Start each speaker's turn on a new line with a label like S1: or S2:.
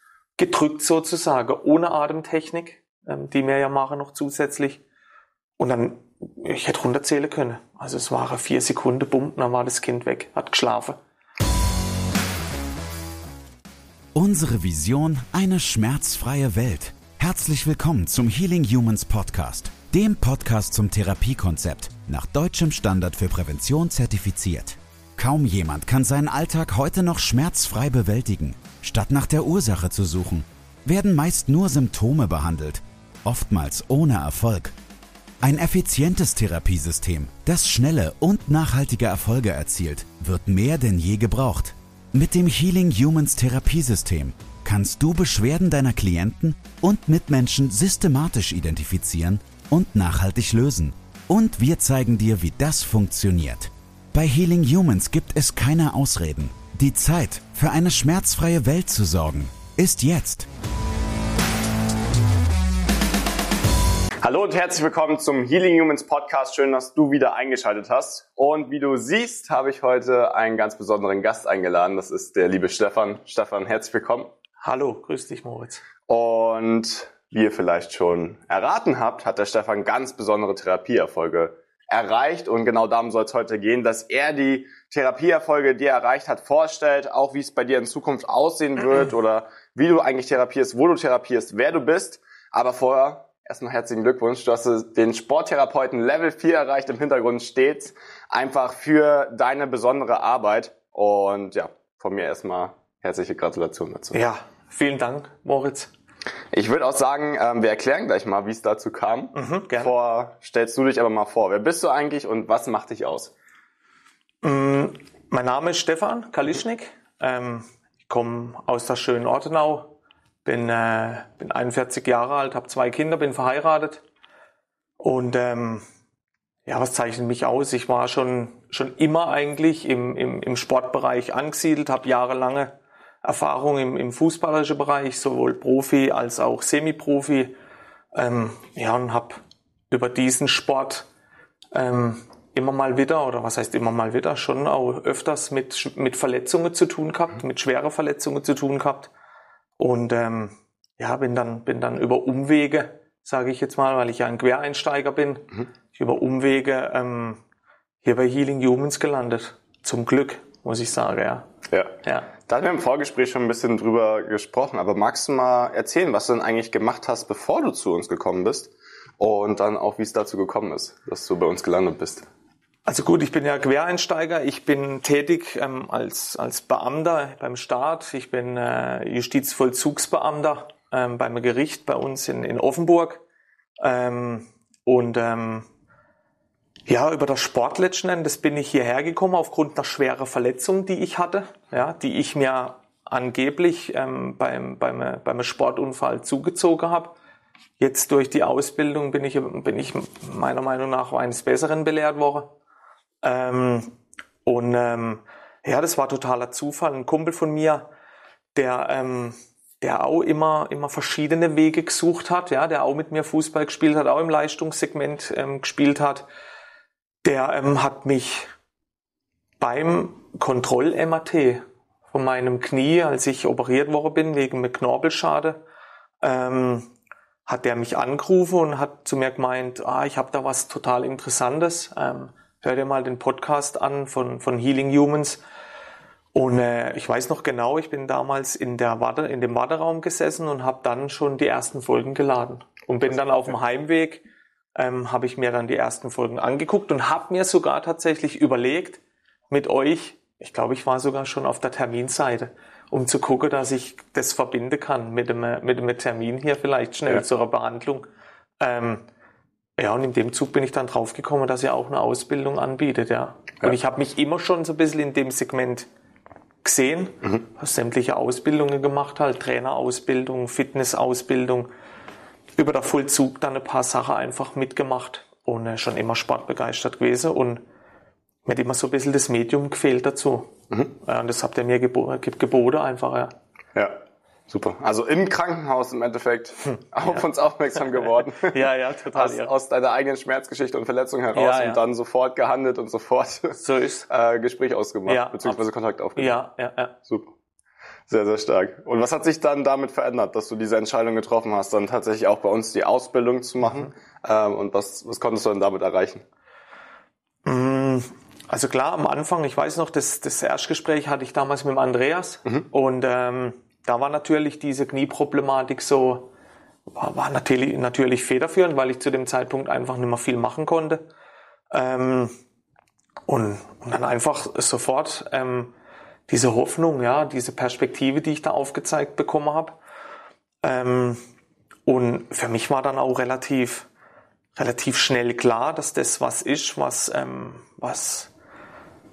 S1: gedrückt sozusagen, ohne Atemtechnik, ähm, die wir ja machen noch zusätzlich. Und dann, ich hätte runterzählen können. Also es waren vier Sekunden, bumm, dann war das Kind weg, hat geschlafen.
S2: Unsere Vision, eine schmerzfreie Welt. Herzlich willkommen zum Healing Humans Podcast, dem Podcast zum Therapiekonzept, nach deutschem Standard für Prävention zertifiziert. Kaum jemand kann seinen Alltag heute noch schmerzfrei bewältigen. Statt nach der Ursache zu suchen, werden meist nur Symptome behandelt, oftmals ohne Erfolg. Ein effizientes Therapiesystem, das schnelle und nachhaltige Erfolge erzielt, wird mehr denn je gebraucht. Mit dem Healing Humans Therapiesystem kannst du Beschwerden deiner Klienten und Mitmenschen systematisch identifizieren und nachhaltig lösen. Und wir zeigen dir, wie das funktioniert. Bei Healing Humans gibt es keine Ausreden. Die Zeit, für eine schmerzfreie Welt zu sorgen, ist jetzt.
S3: Hallo und herzlich willkommen zum Healing Humans Podcast. Schön, dass du wieder eingeschaltet hast. Und wie du siehst, habe ich heute einen ganz besonderen Gast eingeladen. Das ist der liebe Stefan. Stefan, herzlich willkommen.
S1: Hallo, grüß dich, Moritz.
S3: Und wie ihr vielleicht schon erraten habt, hat der Stefan ganz besondere Therapieerfolge erreicht. Und genau darum soll es heute gehen, dass er die Therapieerfolge, die er erreicht hat, vorstellt, auch wie es bei dir in Zukunft aussehen wird oder wie du eigentlich therapierst, wo du therapierst, wer du bist. Aber vorher Erstmal herzlichen Glückwunsch. Du hast den Sporttherapeuten Level 4 erreicht. Im Hintergrund steht einfach für deine besondere Arbeit. Und ja, von mir erstmal herzliche Gratulation dazu.
S1: Ja, vielen Dank, Moritz.
S3: Ich würde auch sagen, ähm, wir erklären gleich mal, wie es dazu kam. Mhm, gerne. Vor, stellst du dich aber mal vor. Wer bist du eigentlich und was macht dich aus?
S1: Mm, mein Name ist Stefan Kalischnik. Ähm, ich komme aus der schönen Ortenau, bin, äh, bin 41 Jahre alt, habe zwei Kinder, bin verheiratet. Und ähm, ja, was zeichnet mich aus? Ich war schon, schon immer eigentlich im, im, im Sportbereich angesiedelt, habe jahrelange Erfahrung im, im fußballerischen Bereich, sowohl Profi als auch Semi-Profi. Ähm, ja, und habe über diesen Sport ähm, immer mal wieder, oder was heißt immer mal wieder, schon auch öfters mit, mit Verletzungen zu tun gehabt, mit schweren Verletzungen zu tun gehabt. Und ähm, ja, bin dann, bin dann über Umwege, sage ich jetzt mal, weil ich ja ein Quereinsteiger bin, mhm. über Umwege ähm, hier bei Healing Humans gelandet. Zum Glück, muss ich sagen, ja.
S3: Ja. ja. Da hatten wir im Vorgespräch schon ein bisschen drüber gesprochen, aber magst du mal erzählen, was du denn eigentlich gemacht hast, bevor du zu uns gekommen bist? Und dann auch, wie es dazu gekommen ist, dass du bei uns gelandet bist.
S1: Also gut, ich bin ja Quereinsteiger. Ich bin tätig ähm, als, als Beamter beim Staat. Ich bin äh, Justizvollzugsbeamter ähm, beim Gericht bei uns in, in Offenburg. Ähm, und ähm, ja, über das Sport letzten Endes bin ich hierher gekommen aufgrund einer schweren Verletzung, die ich hatte, ja, die ich mir angeblich ähm, beim, beim, beim Sportunfall zugezogen habe. Jetzt durch die Ausbildung bin ich, bin ich meiner Meinung nach eines Besseren belehrt worden. Ähm, und ähm, ja, das war totaler Zufall. Ein Kumpel von mir, der, ähm, der auch immer, immer verschiedene Wege gesucht hat, ja, der auch mit mir Fußball gespielt hat, auch im Leistungssegment ähm, gespielt hat, der ähm, hat mich beim Kontroll-MAT von meinem Knie, als ich operiert worden bin wegen einem Knorpelschade, ähm, hat der mich angerufen und hat zu mir gemeint, ah, ich habe da was total Interessantes. Ähm, hör dir mal den Podcast an von, von Healing Humans. Und äh, ich weiß noch genau, ich bin damals in, der Warte, in dem Warteraum gesessen und habe dann schon die ersten Folgen geladen. Und bin dann auf dem Heimweg, ähm, habe ich mir dann die ersten Folgen angeguckt und habe mir sogar tatsächlich überlegt, mit euch, ich glaube, ich war sogar schon auf der Terminseite, um zu gucken, dass ich das verbinden kann mit dem, mit dem Termin hier vielleicht schnell ja. zur Behandlung. Ähm, ja, und in dem Zug bin ich dann draufgekommen, dass ihr auch eine Ausbildung anbietet, ja. ja. Und ich habe mich immer schon so ein bisschen in dem Segment gesehen, mhm. sämtliche Ausbildungen gemacht, halt Trainerausbildung, Fitnessausbildung, über der Vollzug dann ein paar Sachen einfach mitgemacht und schon immer sportbegeistert gewesen und mir hat immer so ein bisschen das Medium gefehlt dazu. Mhm. Und das habt ihr mir gebo geboten einfach, ja.
S3: Ja. Super. Also im Krankenhaus im Endeffekt hm. auf ja. uns aufmerksam geworden.
S1: ja, ja, total.
S3: Aus, ja. aus deiner eigenen Schmerzgeschichte und Verletzung heraus ja, und dann sofort gehandelt und sofort
S1: so ist.
S3: äh, Gespräch ausgemacht, beziehungsweise Kontakt aufgenommen.
S1: Ja, ja, ja.
S3: Super. Sehr, sehr stark. Und was hat sich dann damit verändert, dass du diese Entscheidung getroffen hast, dann tatsächlich auch bei uns die Ausbildung zu machen? Mhm. Ähm, und was, was konntest du dann damit erreichen?
S1: Mm, also klar, am Anfang, ich weiß noch, das, das Erstgespräch hatte ich damals mit dem Andreas mhm. und ähm, da war natürlich diese Knieproblematik so, war, war natürlich, natürlich federführend, weil ich zu dem Zeitpunkt einfach nicht mehr viel machen konnte. Ähm, und, und dann einfach sofort ähm, diese Hoffnung, ja, diese Perspektive, die ich da aufgezeigt bekommen habe. Ähm, und für mich war dann auch relativ, relativ schnell klar, dass das was ist, was, ähm, was,